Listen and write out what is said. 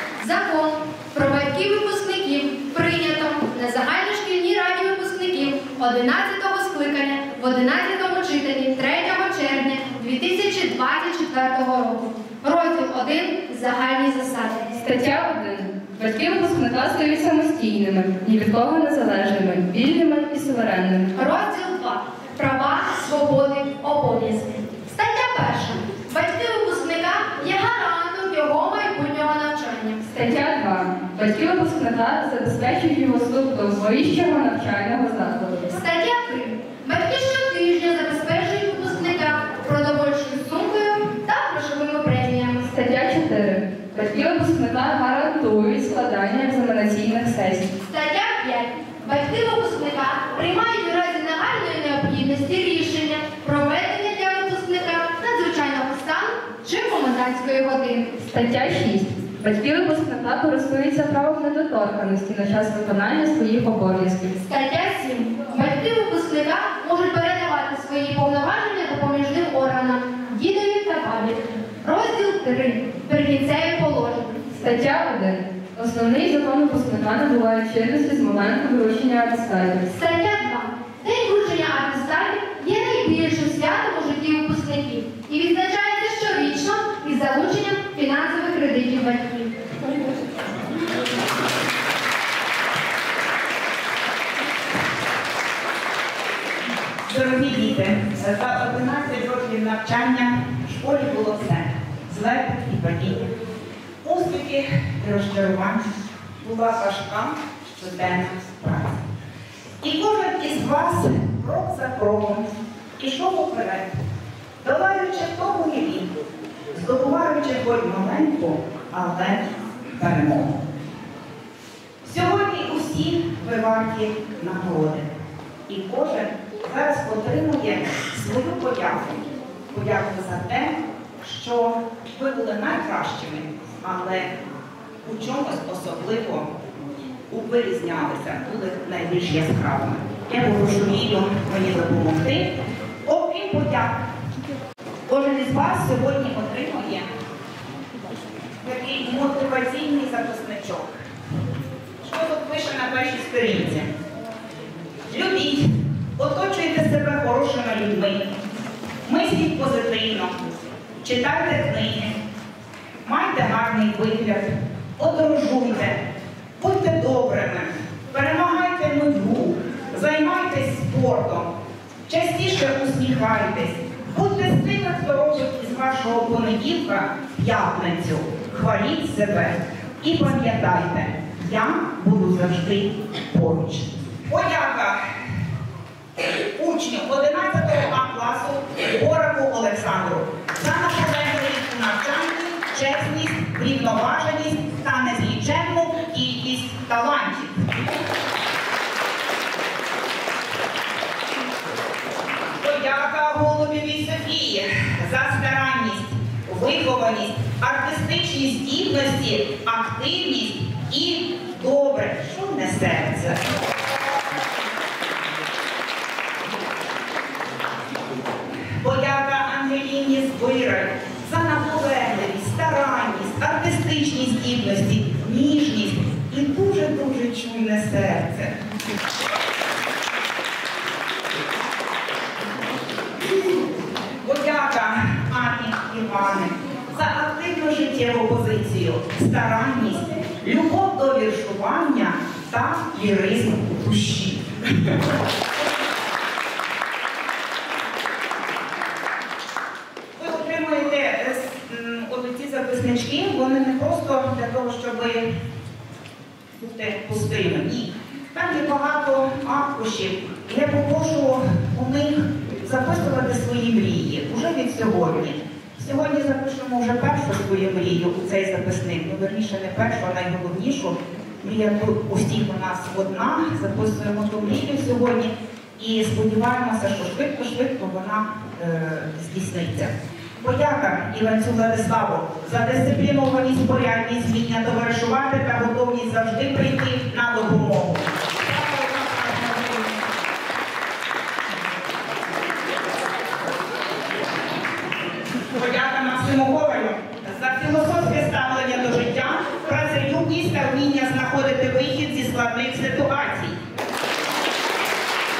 Закон про батьків випускників прийнято на загальношкільній раді випускників 11-го скликання в 11-му читанні 3 червня 2024 року. Розділ 1. Загальні засади. Стаття 1. Батьки випускника стають самостійними, ні від кого незалежними, вільними і суверенними. Розділ 2. Права, свободи, обов'язки. Стаття 1. Батьки випускника є гарантом його майбутнього навчання. Стаття 2. Батьки випускника забезпечують його вступ до вищого навчального закладу. Стаття 3. Батьки щотижня забезпечують випускника продовольчою сумкою та грошовими преміями. Стаття 4. Батьки випускника гарантують складання екзаменаційних сесій. Стаття 5. Батьки випускника приймають у разі нагальної необхідності рішення про введення для випускника надзвичайного стану чи комендантської години. Стаття 6. Батьки випускника користуються правом недоторканості на час виконання своїх обов'язків. Стаття 7. Батьки випускника можуть передавати свої повноваження допоміжним органам, дідові та бабі. Розділ 3. Прикінцеві положення. Стаття 1. Основний закон випускника набуває чинності з моменту вручення атестатів. Стаття 2. День вручення атестатів є найбільшим святом у житті випускників і відзначається щорічно залученням фінансових кредитів батьків. Дорогі діти, за 11 років навчання в школі було все. Злет і падіння. Успіхи і розчарування була важка щоденна праця. І кожен із вас крок за кроком ішов уперед, долаючи тому і він, здобуваючи хоч маленьку, але перемогу. Сьогодні усі ви варті нагороди. І кожен зараз отримує свою подяку. Подяку за те, що ви були найкращими, але у чомусь особливо вирізнялися, були найбільш яскравими. Я попрошу Лілю мені допомогти. Окрім подяк, кожен із вас сьогодні отримує такий мотиваційний записничок. Що тут пише на першій сторінці? Любіть, оточуйте себе хорошими людьми, мисліть позитивно, читайте книги, майте гарний вигляд, подорожуйте, будьте добрими, перемагайте нудьгу, займайтесь спортом, частіше усміхайтесь, будьте з тими, хто із вашого понеділка п'ятницю, хваліть себе і пам'ятайте, я буду завжди поруч. Подяка учню 11 А класу Бораку Олександру за наполегливість у навчанні, чесність, рівноваженість та незліченну кількість талантів. Подяка Голубівій За старанність, вихованість, артистичні здібності, активність і добре, шумне серце. Подяка Ангеліні Збираль за наполегливість, старанність, артистичні здібності, ніжність і дуже-дуже чуйне серце. Подяка Ані за активну життєву позицію, старанність, любов до віршування та ліризм душі. Ви отримуєте е, ці записнички, вони не просто для того, щоб бути пустими. Ні. Там є багато аркушів. Я попрошу у них записувати свої мрії уже від сьогодні. Сьогодні запишемо вже першу свою мрію у цей записник. Ну, верніше, не першу, а найголовнішу. Мрія тут усіх у нас одна. Записуємо ту мрію сьогодні і сподіваємося, що швидко-швидко вона е, здійсниться. Подяка Іванцю Владиславу за дисциплінованість, порядність, вміння товаришувати та готовність завжди прийти на допомогу. Подяка Максиму Ковалю за філософське ставлення до життя, працелюбність та вміння знаходити вихід зі складних ситуацій.